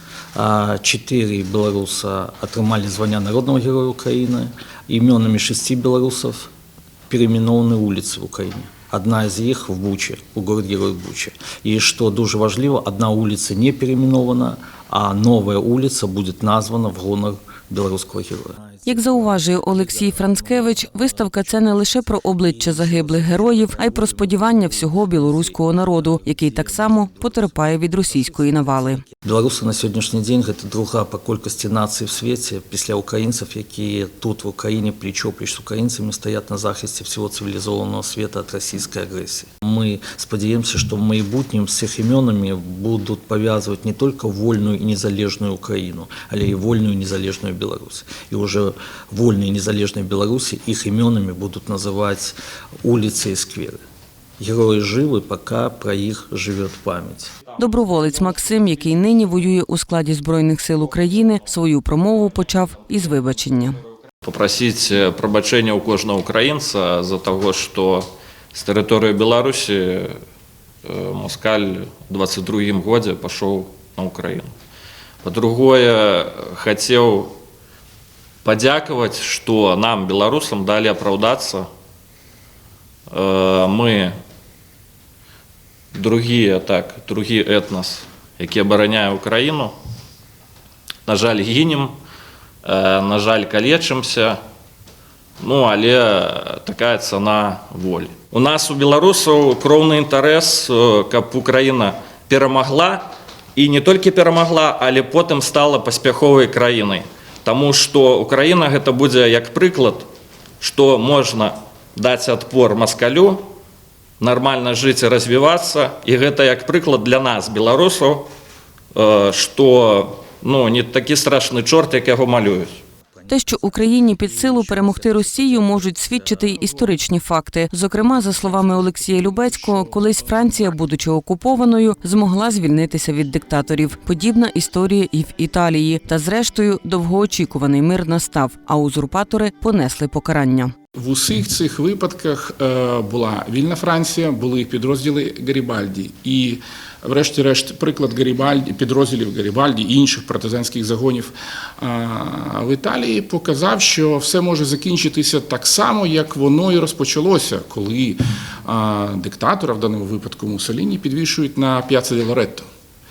4 белоруса атрымалі звання народного героя Украины, именами шести белорусов переименованы улицы в Украине. Одна из них в Буче, у город Герой Буче. И что дуже важливо, одна улица не переименована, а новая улица будет названа в гонор белорусского героя. Як зауважує Олексій Францкевич, виставка це не лише про обличчя загиблих героїв, а й про сподівання всього білоруського народу, який так само потерпає від російської навали. Білоруси на сьогоднішній день це друга по кількості націй в світі після українців, які тут в Україні пліч-опліч з українцями стоять на захисті всього цивілізованого світу від російської агресії. Ми сподіваємося, що в майбутньому з цих іменами будуть пов'язувати не тільки вольну і незалежну Україну, але й вольну і незалежну Білорусь. І вже вольной и незалежной Беларуси, их именами будут называть улицы и скверы. Герої живі, поки про їх живе пам'ять. Доброволець Максим, який нині воює у складі збройних сил України, свою промову почав із вибачення. Попросіть е, пробачення у кожного українця за того, що з території Білорусі е, москаль у 22-м році пішов на Україну. По-друге, е, хотів подяковать, что нам, белорусам, дали оправдаться. Э, мы другие, так, другие етнос, які обороняють Україну. На жаль, гинем, э, на жаль, калечимся. Ну, але така цена волі. У нас у білорусаў кровный интерес, э, каб Украина перемогла и не только перемогла, але потом стала паспяховай краінай. Тому што Украіна гэта будзе як приклад, што можна даць адпор москалю, нормально жыць і развівацца. І гэта як приклад для нас, беларусаў, што ну, не такий страшны чорт, як яго малюють. Те, що Україні під силу перемогти Росію, можуть свідчити й історичні факти. Зокрема, за словами Олексія Любецького, колись Франція, будучи окупованою, змогла звільнитися від диктаторів. Подібна історія і в Італії. Та зрештою довгоочікуваний мир настав, а узурпатори понесли покарання. В усіх цих випадках е, була вільна Франція, були підрозділи Гарібальді. І, врешті-решт, приклад Гарібальді, підрозділів Гарібальді і інших партизанських загонів в Італії показав, що все може закінчитися так само, як воно і розпочалося, коли диктатора, в даному випадку Муссоліні, підвішують на П'яце Лоретто.